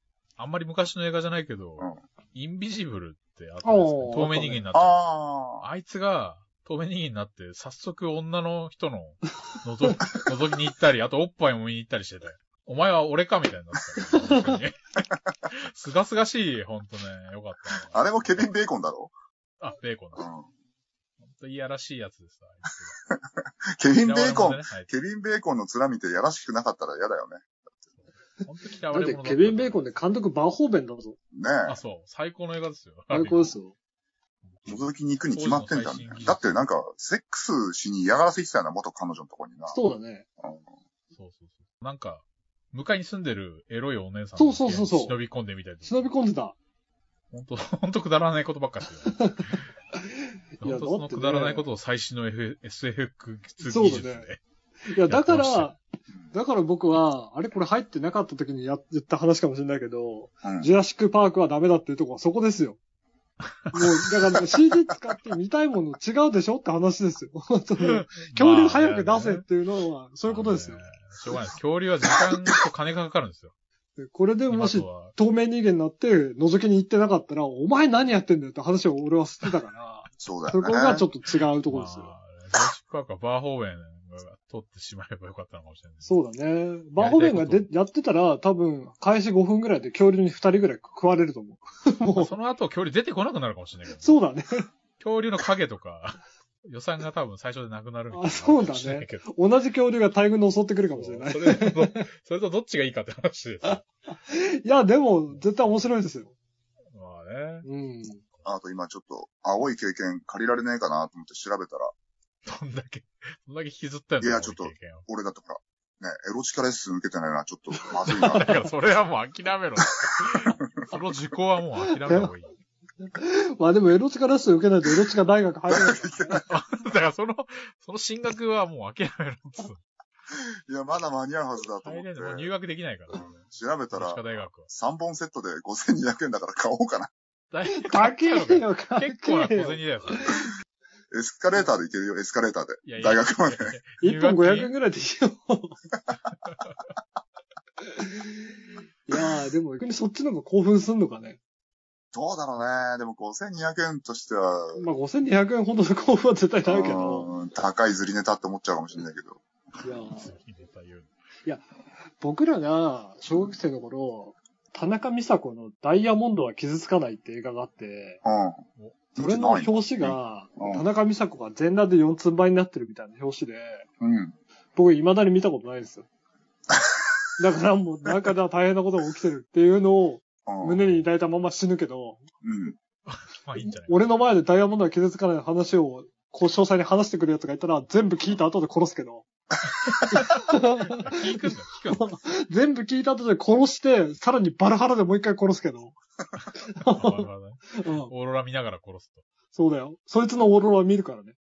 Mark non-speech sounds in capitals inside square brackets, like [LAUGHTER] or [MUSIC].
あんまり昔の映画じゃないけど、うんインビジブルってあったんですね。おー透明人間になった。ああ。あいつが、透明人間になって、早速女の人の、のぞ、 [LAUGHS] 覗きに行ったり、あとおっぱいも見に行ったりしてて、お前は俺かみたいになってたよ本当に。すがすがしい、ほんとね、よかった。あれもケビン・ベーコンだろあ、ベーコンだ。うほんん。といやらしいやつです、あいケビつン・が。ベーコン、嫌われ者でねあいケビン・ベーコンの面見てやらしくなかったら嫌だよね。つほんと嫌だわっれて者だ、ったケビン・ベーコンで監督バーホーベンだぞ。ねあ、そう。最高の映画ですよ。最高ですよ。え。覗きに行くに決まってんだ当時の最新技術だってなんか、セックスしに嫌がらせしたような元彼女のとこにな。そうだね。そうそうそう。なんか、向かいに住んでるエロいお姉さんそのうそうそうそう家に忍び込んでみたいと忍び込んでた。ほんと、 [LAUGHS] ほんとくだらないことばっかしてる。 [LAUGHS] いやほんとそのくだらないことを最新の F- SFX そう技だね術で。いや、だかやってまら、だから僕は、あれこれ入ってなかった時にや言った話かもしれないけど、うんジュラシック・パークはダメだっていうとこはそこですよ。もう、[LAUGHS] だからもう CD 使って見たいもの違うでしょって話ですよ。本当に恐竜早く出せっていうのは、そういうことですよまあ。ねしょうがないです。恐竜は時間と金がかかるん [LAUGHS] ですよ。でこれでも今しと、は、透明人間になって、覗きに行ってなかったら、お前何やってんだよって話を俺はしてたから、 [LAUGHS] そうだよそね。こがちょっと違うところですまよ。あジョーシックパークはバーホーベンが取ってしまえばよかったのかもしれない。そうだね。バーホベンがでやってたら、多分、開始5分ぐらいで恐竜に2人ぐらい食われると思う。もう、その後恐竜出てこなくなるかもしれないけどね、そうだね。 [LAUGHS] 恐竜の影とか、予算が多分最初でなくなるみたいな。あそうだねけど。同じ恐竜が大群で襲ってくるかもしれない。それと、 [LAUGHS] それとどっちがいいかって話です。まいや、でも、絶対面白いですよ。あね。うん。あと今ちょっと、青い経験借りられねえかなと思って調べたら、どんだけ、どんだけ引きずったんだいやちょっとこの経験を俺だとほら、ね、エロチカレッスン受けてないな、ちょっとまずい [LAUGHS] な。だからそれはもう諦めろ。その受講はもう諦めた方がいい。まあでも、エロチカラッスン受けないとエロチカ大学入 [LAUGHS] れない。だからその、その進学はもう諦めろっつうの。いや、まだ間に合うはずだと入思ってれんのもう入学できないから。調べ都た市ら科、大学は。 3本セットで5200円だから買おうかな。大学高えよ、高結構な小え銭よ。だよ、それエスカレーターで行けるよ、エスカレーターで。いやいや大学まで。 1本入学金500円ぐらいでいい [LAUGHS] よ。いやー、でも、逆にそっちの方が興奮すんのかね。どうだろうね。でも5200円としては、まあ、5200円ほどの興奮は絶対ないけど。うん高いずりネタって思っちゃうかもしれないけど。いやー、次出た言う僕らが小学生の頃、田中美佐子のダイヤモンドは傷つかないって映画があって、うそれの表紙がうん、田中美佐子が全裸で四つん這いになってるみたいな表紙で、ん。うん。僕未だに見たことないです [LAUGHS] よ。だからもう中では大変なことが起きてるっていうのをうん。胸に抱いたまま死ぬけど、うん。まあいいんじゃない俺の前でダイヤモンドは傷つかない話を、こう詳細に話してくる奴がいたら全部聞いた後で殺すけど、聞くんだよ、聞くんだよ。全部聞いた後で殺して、さらにバルハラでもう一回殺すけど、あなるほどねうん、オーロラ見ながら殺すと。そうだよ。そいつのオーロラを見るからね。